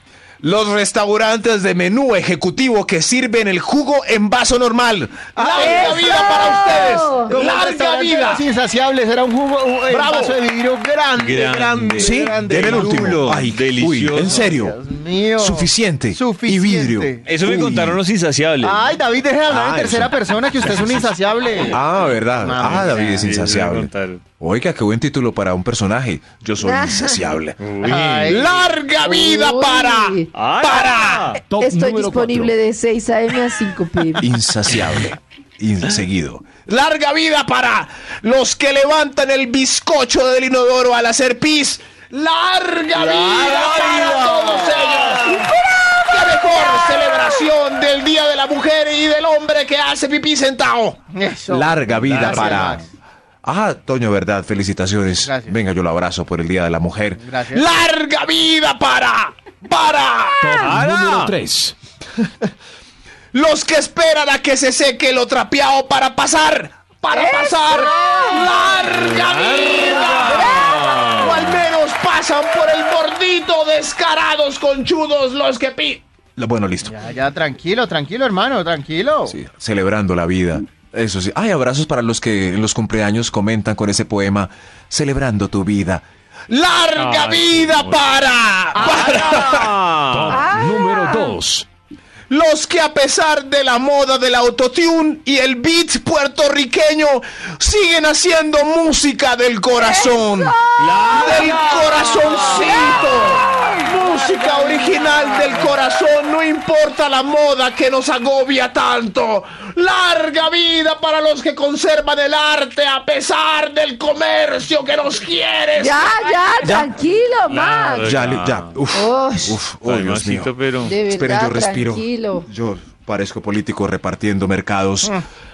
Los restaurantes de menú ejecutivo que sirven el jugo en vaso normal. Larga ¡Eso! vida para Como ustedes. el Larga restaurante vida. Los insaciables, era un jugo, un, un Bravo. vaso de vidrio grande, Grande. grande, Sí, grande. den el último. Lulo, Ay, delicioso. Uy, en serio. Dios mío. Suficiente. Y vidrio. Eso me Uy. contaron los insaciables. Ay, David, deje de hablar en Ah, tercera eso. persona, que usted es un insaciable. Ah, verdad. Mamá, ah, David es sí, me insaciable. contaron. Oiga, qué buen título para un personaje. Yo soy insaciable. Ay. Larga vida Uy. para. Ah. Para. Top Estoy número disponible de 6 a.m. a 5 p.m. Insaciable. y seguido. Larga vida para los que levantan el bizcocho del inodoro al hacer pis. Larga vida para todos ellos. La mejor celebración del Día de la Mujer y del hombre que hace pipí sentado. Eso. Larga vida Gracias, para. Max. Ah, Toño, verdad, felicitaciones. Gracias. Venga, yo lo abrazo por el Día de la Mujer. Gracias. ¡Larga vida para! ¡Para! Número 3. Los que esperan a que se seque lo trapeado para pasar. ¡Para pasar! ¡Larga vida! O al menos pasan por el bordito descarados conchudos los que pi. Lo- Bueno, listo. Ya, ya, tranquilo, tranquilo, hermano, tranquilo. Sí, celebrando la vida. Eso sí. Hay abrazos para los que en los cumpleaños comentan con ese poema, celebrando tu vida. ¡Larga vida para! Ah. Número 2. Los que a pesar de la moda del autotune y el beat puertorriqueño siguen haciendo música del corazón. Del corazoncito. Música original del corazón, no importa la moda que nos agobia tanto. Larga vida para los que conservan el arte a pesar del comercio que nos quiere. Ya, ya, tranquilo, Max. Ya, le- ya. Uf, Ush. uf, oh, Dios mío. pero... De verdad, Esperen, yo respiro. tranquilo. Ah. Yo parezco político repartiendo mercados.